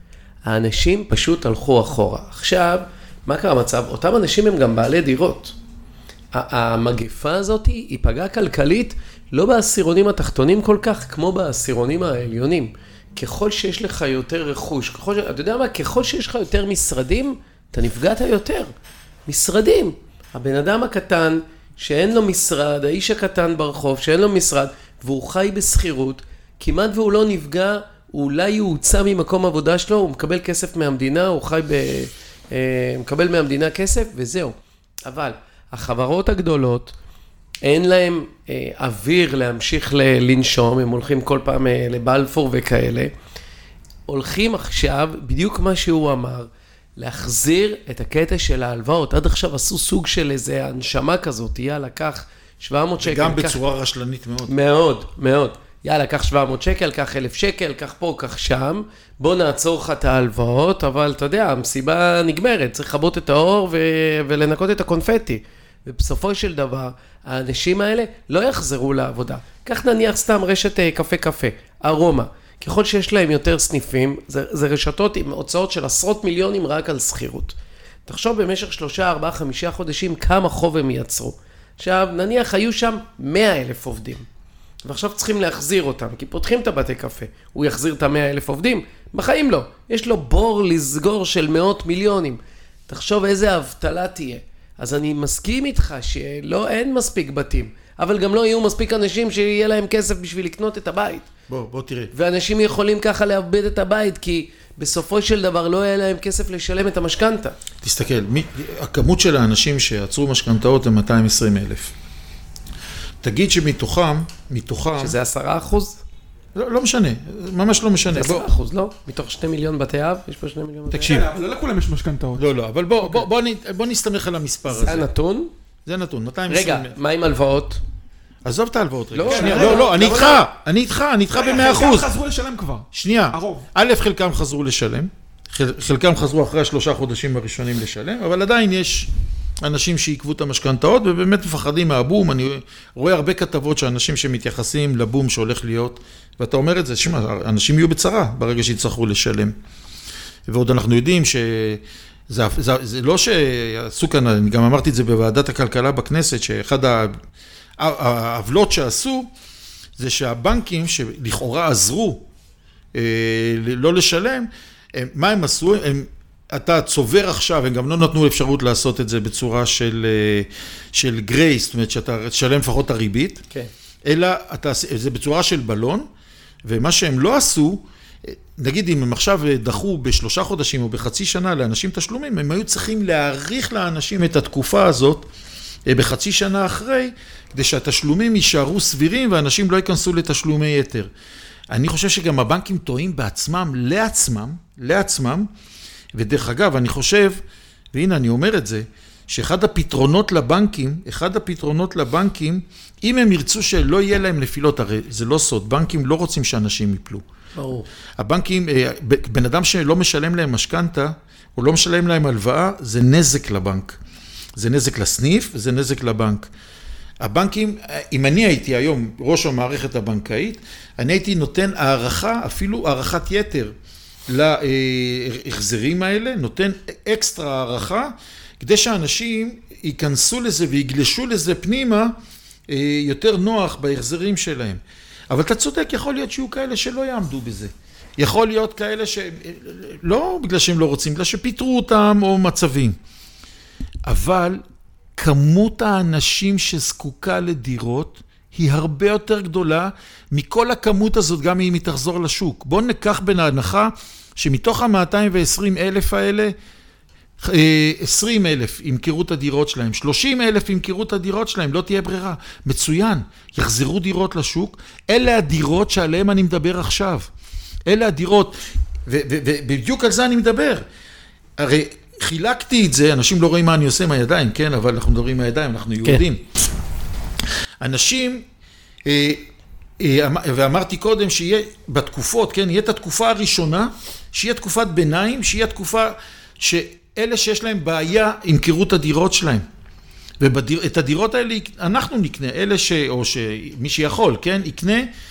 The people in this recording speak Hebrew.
האנשים פשוט הלכו אחורה. עכשיו, מה קרה המצב? אותם אנשים הם גם בעלי דירות. המגפה הזאת היא פגעה כלכלית לא בעשירונים התחתונים כל כך, כמו בעשירונים העליונים. ככל שיש לך יותר רכוש, ככל ש... אתה יודע מה? ככל שיש לך יותר משרדים, אתה נפגעת יותר. משרדים. הבן אדם הקטן, שאין לו משרד, האיש הקטן ברחוב, שאין לו משרד, והוא חי בשכירות, כמעט והוא לא נפגע, הוא אולי יוצא ממקום עבודה שלו, הוא מקבל כסף מהמדינה, הוא חי ב... אה, מקבל מהמדינה כסף, וזהו. אבל החברות הגדולות, אין להם אה, אוויר להמשיך ל- לנשום, הם הולכים כל פעם אה, לבלפור וכאלה. הולכים עכשיו, בדיוק מה שהוא אמר, להחזיר את הקטע של ההלוואות. עד עכשיו עשו סוג של איזה הנשמה כזאת, יאללה, קח 700 שקל. גם בצורה קח... רשלנית מאוד. מאוד, מאוד. יאללה, קח 700 שקל, קח 1,000 שקל, קח פה, קח שם, בוא נעצור לך את ההלוואות, אבל אתה יודע, המסיבה נגמרת, צריך לכבות את האור ו... ולנקות את הקונפטי. ובסופו של דבר, האנשים האלה לא יחזרו לעבודה. קח נניח סתם רשת אה, קפה קפה, ארומה. ככל שיש להם יותר סניפים, זה, זה רשתות עם הוצאות של עשרות מיליונים רק על שכירות. תחשוב במשך שלושה, ארבעה, חמישה חודשים כמה חוב הם ייצרו. עכשיו, נניח היו שם מאה אלף עובדים, ועכשיו צריכים להחזיר אותם, כי פותחים את הבתי קפה. הוא יחזיר את המאה אלף עובדים? בחיים לא. יש לו בור לסגור של מאות מיליונים. תחשוב איזה אבטלה תהיה. אז אני מסכים איתך שלא, אין מספיק בתים, אבל גם לא יהיו מספיק אנשים שיהיה להם כסף בשביל לקנות את הבית. בוא, בוא תראה. ואנשים יכולים ככה לאבד את הבית, כי בסופו של דבר לא יהיה להם כסף לשלם את המשכנתה. תסתכל, מי, הכמות של האנשים שעצרו משכנתאות זה 220 אלף. תגיד שמתוכם, מתוכם, שזה עשרה אחוז? לא, לא משנה, ממש לא משנה. בוא, עשרה אחוז, לא? מתוך שני מיליון בתי אב? יש פה שני מיליון בתי אב? תקשיב. אבל לא לכולם יש משכנתאות. לא, לא, אבל בוא, בוא, בוא, נ- בוא נסתמך על המספר זה הזה. הנתון? זה נתון, 220. רגע, מה עם הלוואות? עזוב את ההלוואות רגע. לא, שנייה, רגע, לא, לא, אני איתך, לא? אני איתך, אני איתך רגע, במאה חלקם אחוז. חזרו לשלם כבר. שנייה, הרוב. א', חלקם חזרו לשלם, חל- חלקם חזרו אחרי השלושה חודשים הראשונים לשלם, אבל עדיין יש אנשים שעיכבו את המשכנתאות ובאמת מפחדים מהבום. אני רואה הרבה כתבות של אנשים שמתייחסים לבום שהולך להיות, ואתה אומר את זה, שמע, אנשים יהיו בצרה ברגע שיצטרכו לשלם. ועוד אנחנו יודעים ש... זה, זה, זה לא שעשו כאן, אני גם אמרתי את זה בוועדת הכלכלה בכנסת, שאחד העוולות שעשו, זה שהבנקים שלכאורה עזרו אה, לא לשלם, הם, מה הם עשו? הם, אתה צובר עכשיו, הם גם לא נתנו אפשרות לעשות את זה בצורה של, אה, של גרייס, זאת אומרת שאתה תשלם לפחות את הריבית, כן. אלא אתה, זה בצורה של בלון, ומה שהם לא עשו, נגיד אם הם עכשיו דחו בשלושה חודשים או בחצי שנה לאנשים תשלומים, הם היו צריכים להאריך לאנשים את התקופה הזאת אה, בחצי שנה אחרי, כדי שהתשלומים יישארו סבירים ואנשים לא ייכנסו לתשלומי יתר. אני חושב שגם הבנקים טועים בעצמם, לעצמם, לעצמם, ודרך אגב, אני חושב, והנה אני אומר את זה, שאחד הפתרונות לבנקים, אחד הפתרונות לבנקים, אם הם ירצו שלא יהיה להם נפילות, הרי זה לא סוד, בנקים לא רוצים שאנשים ייפלו. ברור. הבנקים, אה, בן אדם שלא משלם להם משכנתה, או לא משלם להם הלוואה, זה נזק לבנק. זה נזק לסניף וזה נזק לבנק. הבנקים, אה, אם אני הייתי היום ראש המערכת הבנקאית, אני הייתי נותן הערכה, אפילו הערכת יתר להחזרים האלה, נותן אקסטרה הערכה, כדי שאנשים ייכנסו לזה ויגלשו לזה פנימה אה, יותר נוח בהחזרים שלהם. אבל אתה צודק, יכול להיות שיהיו כאלה שלא יעמדו בזה. יכול להיות כאלה ש... לא בגלל שהם לא רוצים, בגלל שפיטרו אותם או מצבים. אבל כמות האנשים שזקוקה לדירות היא הרבה יותר גדולה מכל הכמות הזאת, גם אם היא תחזור לשוק. בואו ניקח בין ההנחה שמתוך ה-220 אלף האלה, אה, 20 אלף ימכרו את הדירות שלהם, 30 אלף ימכרו את הדירות שלהם, לא תהיה ברירה. מצוין, יחזרו דירות לשוק. אלה הדירות שעליהן אני מדבר עכשיו. אלה הדירות, ובדיוק על זה אני מדבר. הרי חילקתי את זה, אנשים לא רואים מה אני עושה עם הידיים, כן? אבל אנחנו מדברים עם הידיים, אנחנו יהודים. אנשים, אה, אה, אמ- ואמרתי קודם שיהיה בתקופות, כן? יהיה את התקופה הראשונה, שיהיה תקופת ביניים, שיהיה תקופה שאלה שיש להם בעיה ימכרו את הדירות שלהם. ואת הדירות האלה אנחנו נקנה, אלה ש... או שמי שיכול, כן? יקנה